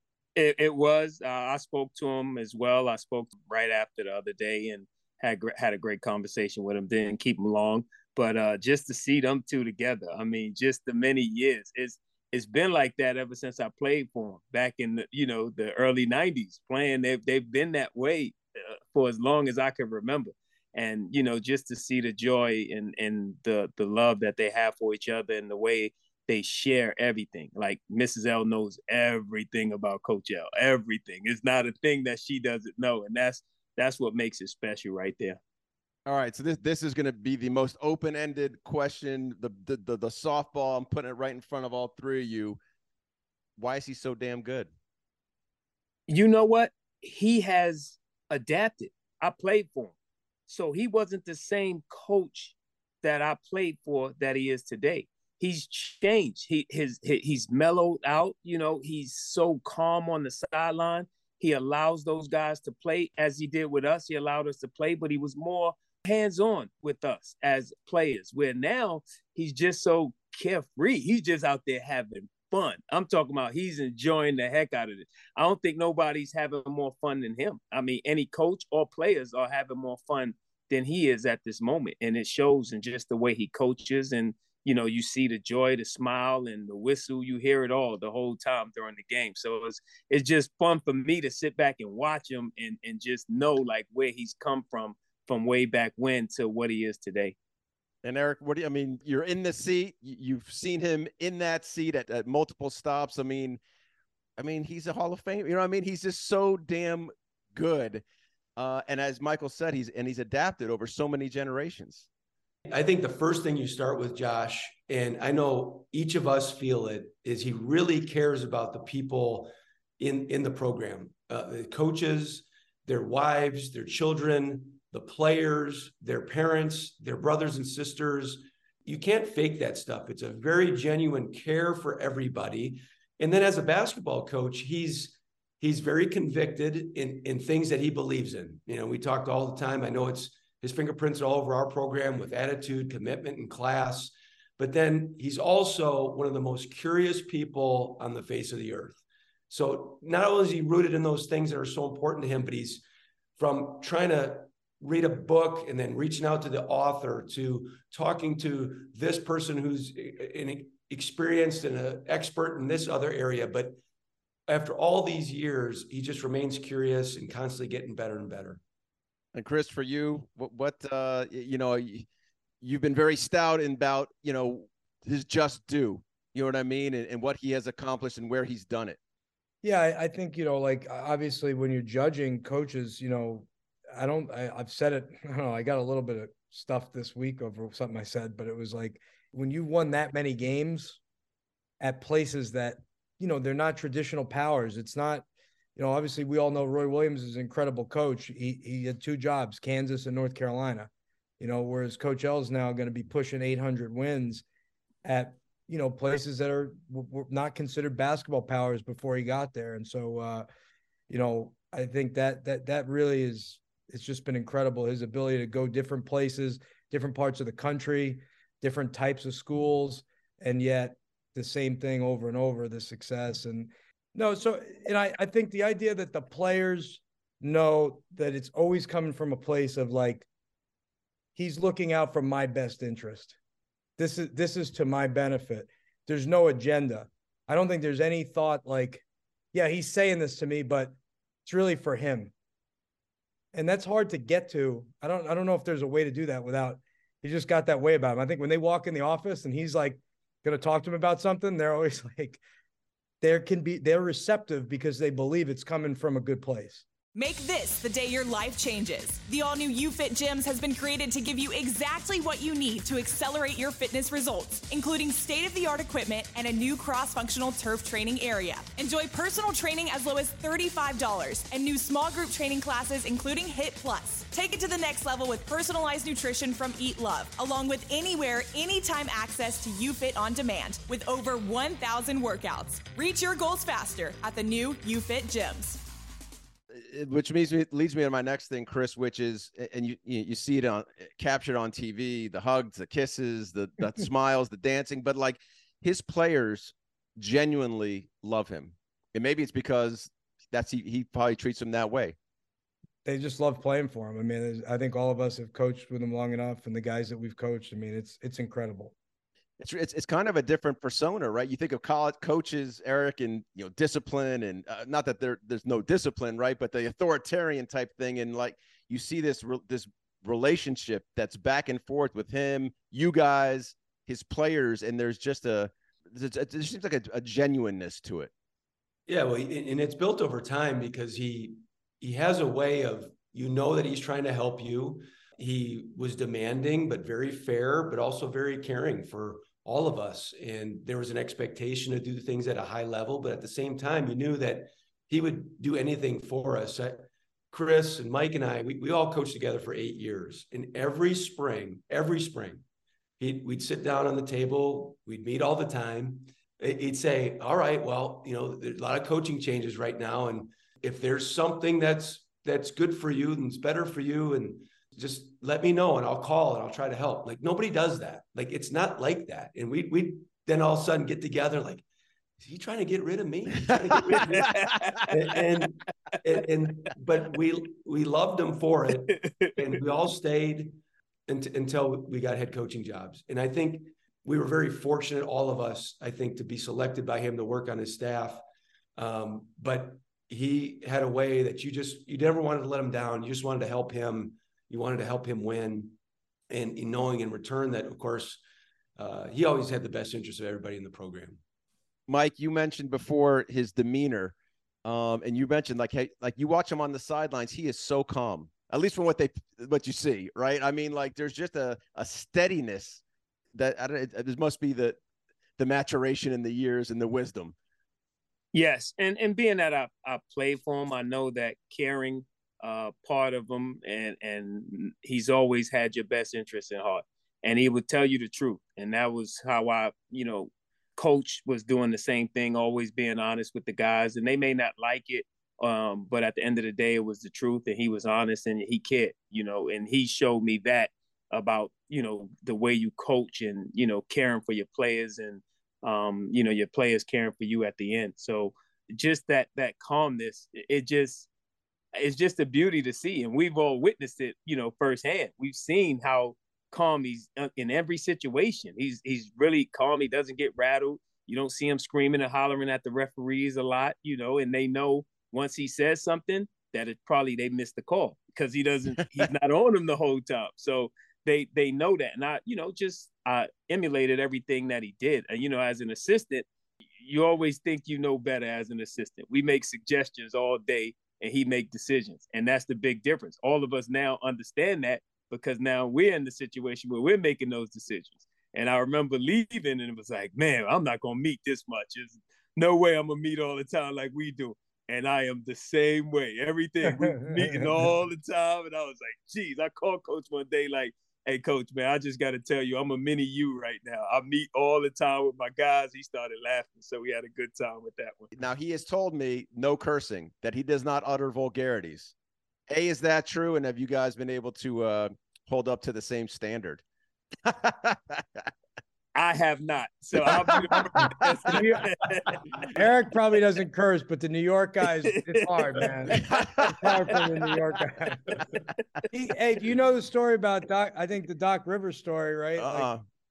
It, it was. Uh, I spoke to him as well. I spoke right after the other day and had had a great conversation with him. Didn't keep him long, but uh, just to see them two together. I mean, just the many years. It's it's been like that ever since I played for them back in the you know the early '90s. Playing, they've they've been that way uh, for as long as I can remember. And you know, just to see the joy and and the the love that they have for each other and the way they share everything. Like Mrs. L knows everything about Coach L. Everything. It's not a thing that she doesn't know, and that's that's what makes it special right there. All right, so this this is going to be the most open-ended question, the, the the the softball. I'm putting it right in front of all three of you. Why is he so damn good? You know what? He has adapted. I played for him. So he wasn't the same coach that I played for that he is today. He's changed. He his, his he's mellowed out, you know, he's so calm on the sideline. He allows those guys to play as he did with us. He allowed us to play, but he was more hands-on with us as players. Where now he's just so carefree. He's just out there having fun. I'm talking about he's enjoying the heck out of it. I don't think nobody's having more fun than him. I mean, any coach or players are having more fun than he is at this moment. And it shows in just the way he coaches. And, you know, you see the joy, the smile, and the whistle. You hear it all the whole time during the game. So it's it's just fun for me to sit back and watch him and, and just know like where he's come from from way back when to what he is today. And Eric, what do you, I mean? You're in the seat. You've seen him in that seat at, at multiple stops. I mean, I mean, he's a Hall of Fame. You know, what I mean, he's just so damn good. Uh, and as Michael said, he's and he's adapted over so many generations. I think the first thing you start with, Josh, and I know each of us feel it, is he really cares about the people in in the program, uh, the coaches, their wives, their children, the players, their parents, their brothers and sisters. You can't fake that stuff. It's a very genuine care for everybody. And then as a basketball coach, he's he's very convicted in in things that he believes in. You know, we talked all the time. I know it's his fingerprints all over our program with attitude, commitment, and class. But then he's also one of the most curious people on the face of the earth. So not only is he rooted in those things that are so important to him, but he's from trying to read a book and then reaching out to the author to talking to this person who's an experienced and an expert in this other area. But after all these years he just remains curious and constantly getting better and better. And chris for you what, what uh you know you've been very stout in about you know his just due. You know what i mean? And, and what he has accomplished and where he's done it. Yeah I, I think you know like obviously when you're judging coaches you know I don't. I, have said it. I don't know. I got a little bit of stuff this week over something I said, but it was like when you won that many games at places that you know they're not traditional powers. It's not. You know, obviously, we all know Roy Williams is an incredible coach. He he had two jobs, Kansas and North Carolina. You know, whereas Coach L is now going to be pushing 800 wins at you know places that are were not considered basketball powers before he got there, and so uh, you know I think that that that really is it's just been incredible. His ability to go different places, different parts of the country, different types of schools, and yet the same thing over and over, the success. And no, so and I, I think the idea that the players know that it's always coming from a place of like, he's looking out for my best interest. This is this is to my benefit. There's no agenda. I don't think there's any thought like, yeah, he's saying this to me, but it's really for him and that's hard to get to. I don't I don't know if there's a way to do that without he just got that way about him. I think when they walk in the office and he's like going to talk to him about something, they're always like there can be they're receptive because they believe it's coming from a good place. Make this the day your life changes. The all new UFit Gyms has been created to give you exactly what you need to accelerate your fitness results, including state of the art equipment and a new cross functional turf training area. Enjoy personal training as low as $35 and new small group training classes, including HIT Plus. Take it to the next level with personalized nutrition from Eat Love, along with anywhere, anytime access to UFit on demand with over 1,000 workouts. Reach your goals faster at the new UFit Gyms which means leads me to my next thing, Chris, which is, and you you see it on captured on TV, the hugs, the kisses, the, the smiles, the dancing, but like his players genuinely love him, and maybe it's because that's he, he probably treats them that way. They just love playing for him. I mean, I think all of us have coached with him long enough, and the guys that we've coached, I mean, it's it's incredible it's, it's it's kind of a different persona, right? You think of college coaches, Eric, and you know discipline, and uh, not that there there's no discipline, right? But the authoritarian type thing, and like you see this re- this relationship that's back and forth with him, you guys, his players, and there's just a it seems like a, a genuineness to it. Yeah, well, and it's built over time because he he has a way of you know that he's trying to help you he was demanding, but very fair, but also very caring for all of us. And there was an expectation to do things at a high level, but at the same time, you knew that he would do anything for us. Chris and Mike and I, we, we all coached together for eight years. And every spring, every spring, he'd, we'd sit down on the table, we'd meet all the time. He'd say, All right, well, you know, there's a lot of coaching changes right now. And if there's something that's that's good for you and it's better for you, and just let me know and I'll call and I'll try to help. Like nobody does that. Like it's not like that. And we we then all of a sudden get together like, is he trying to get rid of me? Of me? and, and, and, and but we we loved him for it, and we all stayed until we got head coaching jobs. And I think we were very fortunate, all of us, I think, to be selected by him to work on his staff. Um, but he had a way that you just you never wanted to let him down. You just wanted to help him. You wanted to help him win, and knowing in return that, of course, uh, he always had the best interest of everybody in the program. Mike, you mentioned before his demeanor, um, and you mentioned like hey, like you watch him on the sidelines, he is so calm. At least from what they what you see, right? I mean, like there's just a a steadiness that I don't, it, it must be the the maturation in the years and the wisdom. Yes, and and being that I I played for him, I know that caring uh, part of him, and and he's always had your best interest in heart, and he would tell you the truth, and that was how I you know coach was doing the same thing, always being honest with the guys, and they may not like it, um, but at the end of the day, it was the truth, and he was honest and he cared, you know, and he showed me that about you know the way you coach and you know caring for your players and um, you know your players caring for you at the end. So just that that calmness, it just it's just a beauty to see, and we've all witnessed it, you know, firsthand. We've seen how calm. He's uh, in every situation. He's he's really calm. He doesn't get rattled. You don't see him screaming and hollering at the referees a lot, you know, and they know once he says something that it probably they missed the call because he doesn't he's not on them the whole time. So they they know that. And I, you know, just I emulated everything that he did. And you know, as an assistant, you always think you know better as an assistant. We make suggestions all day and he make decisions. And that's the big difference. All of us now understand that because now we're in the situation where we're making those decisions. And I remember leaving and it was like, man, I'm not gonna meet this much. There's no way I'm gonna meet all the time like we do. And I am the same way. Everything we meeting all the time. And I was like, geez, I called coach one day, like, hey coach, man, I just gotta tell you, I'm a mini you right now. I meet all the time with my guys. He started laughing. So we had a good time with that one. Now he has told me no cursing, that he does not utter vulgarities. A, is that true? And have you guys been able to uh, hold up to the same standard? I have not. So I'll be Eric probably doesn't curse, but the New York guys, it's hard, man. It's hard for the New York guys. hey, do you know the story about Doc? I think the Doc Rivers story, right? Uh-uh. Like,